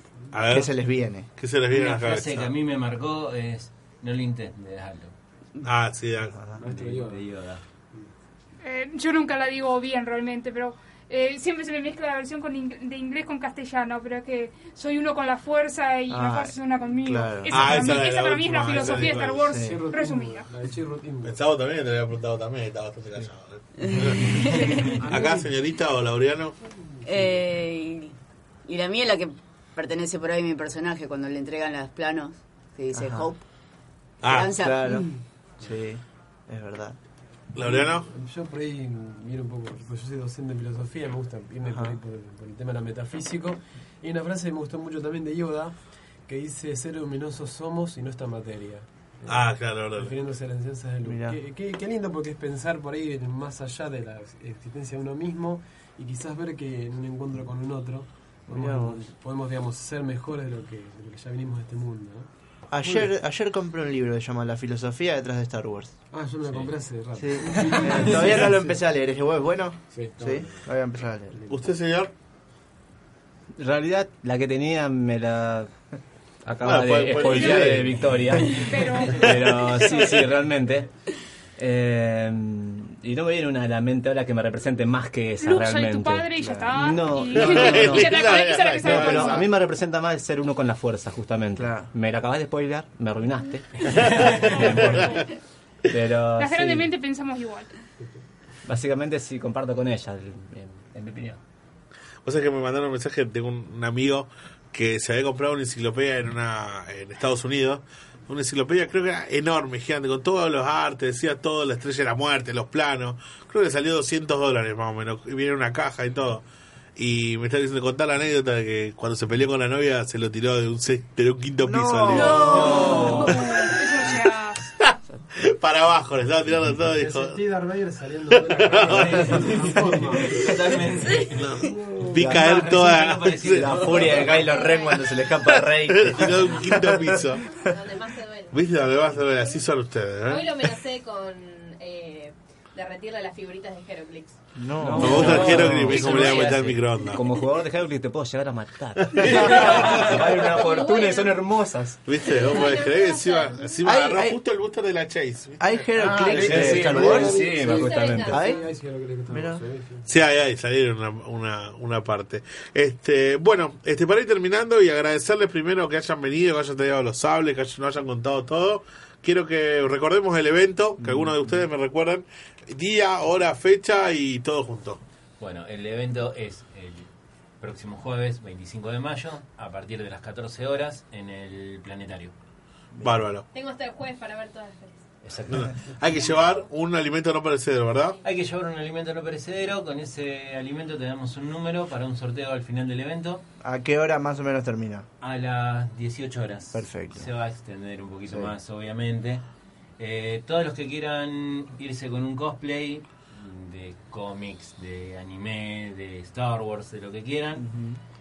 A ver. ¿Qué se les viene? ¿Qué se les viene a Una la frase que cabeza? a mí me marcó es: no lo intentes, déjalo. Ah, sí, dale. De- de Yoda. Eh, yo nunca la digo bien realmente, pero eh, siempre se me mezcla la versión con ing- de inglés con castellano, pero es que soy uno con la fuerza y Ah, la fuerza es una conmigo. claro. Esa, Ah, para, esa mí, es esa la para mí es la última, esa filosofía de es la Star última, Wars sí. resumida. Pensaba también, te había preguntado también, estaba bastante callado. ¿eh? Acá, señorita o laureano. Eh, y, y la mía es la que pertenece por ahí a mi personaje cuando le entregan los planos, que dice Ajá. Hope. Ah, Esperanza. claro. Mm. Sí, es verdad. ¿Laureano? Yo por ahí miro un poco, pues yo soy docente de filosofía, me gusta irme por, ahí por, por el tema de la metafísico. Y hay una frase que me gustó mucho también de Yoda, que dice, ser luminosos somos y no esta materia. Ah, claro, claro. Refiriéndose a las ciencias de luz. Mirá. Qué, qué- qué lindo porque es pensar por ahí en más allá de la existencia de uno mismo y quizás ver que en un encuentro con un otro Mirá podemos, vos. podemos, digamos, ser mejores de lo que, de lo que ya vinimos de este mundo. ¿no? Muy Ayer, bien. ayer compré un libro que se llama La filosofía detrás de Star Wars. Ah, yo me lo compré hace rato. Sí. Eh, todavía no lo empecé a leer. Dije, "Bueno, ¿es bueno? Sí, está sí, bueno. lo voy a empezar a leer. ¿Usted, señor? En realidad, la que tenía me la acaba Bueno, de fue- fue- spoilear sí. de Victoria. Pero- Pero sí, sí, realmente. Eh, y no me viene una a la mente ahora que me represente más que esa Luke, soy realmente. tu padre y ya está. No, no, Y- no, no, no. Ya te acordé que esa es la que sabe No, pero pensar. a mí me representa más el ser uno con la fuerza, justamente. Me la acabas de spoilear, me arruinaste. pero Las Ah, sí, grandemente pensamos igual. básicamente sí comparto con ella, el- en, en mi opinión. Vos sabés que me mandaron un mensaje de un, un amigo que se había comprado una enciclopedia en una en Estados Unidos. Una enciclopedia creo que era enorme, gigante, con todos los artes, decía todo, la estrella de la muerte, los planos. Creo que salió 200 dólares más o menos. Y viene en una caja y todo. Y me está diciendo contar la anécdota de que cuando se peleó con la novia se lo tiró de un, se- de un quinto piso al libro. Para abajo, le estaba tirando todo y Me dijo, sentí Darth Vader saliendo de una cabeza de una forma. vi caer toda La furia de Kylo Ren cuando se le escapa al rey. Le tiró un quinto piso. Donde más te duele. ¿Viste? Además, así son ustedes, Hoy ¿eh? lo amenacé con eh, derretirle las figuritas de Heroclix. No. Me gusta el Heroclix, Eso como le voy a se meter hace. el microondas. Como jugador de Heroclix te puedo llegar a matar. Hay una fortuna y son hermosas. ¿Viste? No podés creer que encima, encima Ay, agarró ay. justo el booster de la Chase. ¿viste? Hay Heroclix de Star Wars. Ah, ¿Hay? Mira. Sí, ahí, ahí salieron una, una, una parte. Este, bueno, este, para ir terminando y agradecerles primero que hayan venido, que hayan traído los sables, que hayan- nos hayan contado todo. Quiero que recordemos el evento, que algunos de Mm. ustedes me recuerdan, día, hora, fecha y todo junto. Bueno, el evento es el próximo jueves 25 de mayo a partir de las 14 horas en el planetario. Bárbaro. Tengo hasta el jueves para ver todas las pelis. Exactamente. Hay que llevar un alimento no perecedero, ¿verdad? Hay que llevar un alimento no perecedero, con ese alimento te damos un número para un sorteo al final del evento ¿A qué hora más o menos termina? a las 18 horas. Perfecto. Se va a extender un poquito Sí. más, obviamente. Eh, todos los que quieran irse con un cosplay de cómics, de anime, de Star Wars, de lo que quieran,